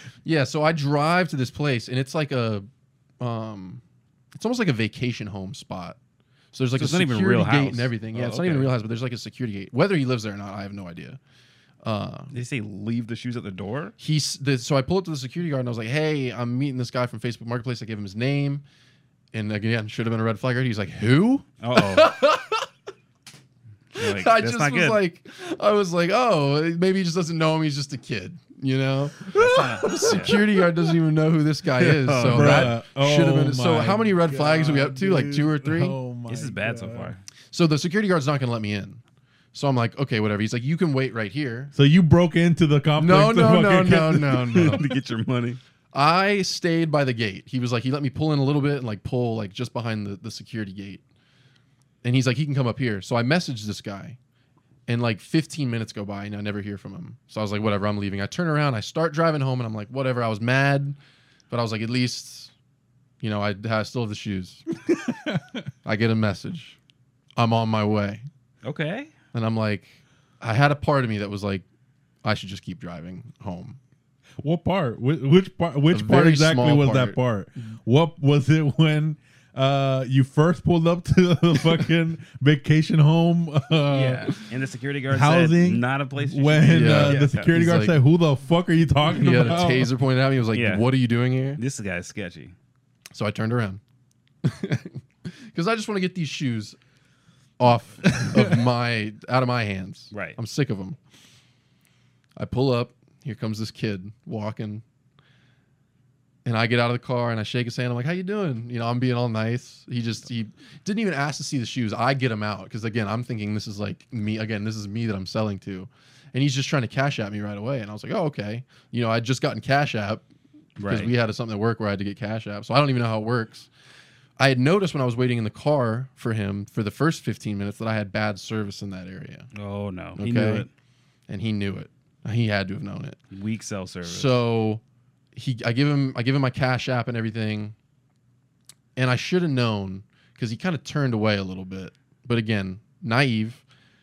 Yeah, so I drive to this place, and it's like a, um, it's almost like a vacation home spot. So there's like So a it's not even security a real gate house. and everything. Yeah, Oh, it's not even a okay. real house, but there's like a security gate. Whether he lives there or not, I have no idea. Uh, They say leave the shoes at the door. he's the, so I pull up to the security guard and I was like, "Hey, I'm meeting this guy from Facebook Marketplace." I gave him his name, and again, should have been a red flag. already. He's like, "Who?" Oh. I that's just was not good. like, I was like, "Oh, maybe he just doesn't know him. He's just a kid," you know. That's not- security guard doesn't even know who this guy is. So Bruh. that should have been. Oh So my how many red flags are we God, up to? Like two or dude. three. Oh my this is bad so God. far. So the security guard's not going to let me in. So I'm like, okay, whatever. He's like, you can wait right here. So you broke into the complex. No, to no, no, fucking no, get- no, no. to get your money. I stayed by the gate. He was like, he let me pull in a little bit and like pull like just behind the, the security gate. And he's like, he can come up here. So I messaged this guy and like 15 minutes go by and I never hear from him. So I was like, whatever, I'm leaving. I turn around, I start driving home and I'm like, whatever. I was mad, but I was like, at least, you know, I, I still have the shoes. I get a message. I'm on my way. Okay. And I'm like, I had a part of me that was like, I should just keep driving home. What part? Which, which part? Which A part very exactly small was that part? What was it when uh, you first pulled up to the fucking vacation home? Uh, yeah. And the security guard said, housing not a place. You When should be. uh, Yeah. the security He's guard like- said, "Who the fuck are you talking He had a about?" taser pointed at me. He was like, Yeah. what are you doing here? This guy's sketchy. So I turned around because I just want to get these shoes off of my out of my hands. Right. I'm sick of them. I pull up. Here comes this kid walking, and I get out of the car and I shake his hand. I'm like, "How you doing?" You know, I'm being all nice. He just he didn't even ask to see the shoes. I get him out because again, I'm thinking this is like me. Again, this is me that I'm selling to, and he's just trying to cash at me right away. And I was like, "Oh, okay." You know, I'd just gotten cash app because Right. we had something at work where I had to get Cash App. So I don't even know how it works. I had noticed when I was waiting in the car for him for the first 15 minutes that I had bad service in that area. oh no. Okay. He knew it. And he knew it. He had to have known it. Weak cell service. So he I give him I give him my Cash App and everything. And I should have known because he kind of turned away a little bit. But again, naive.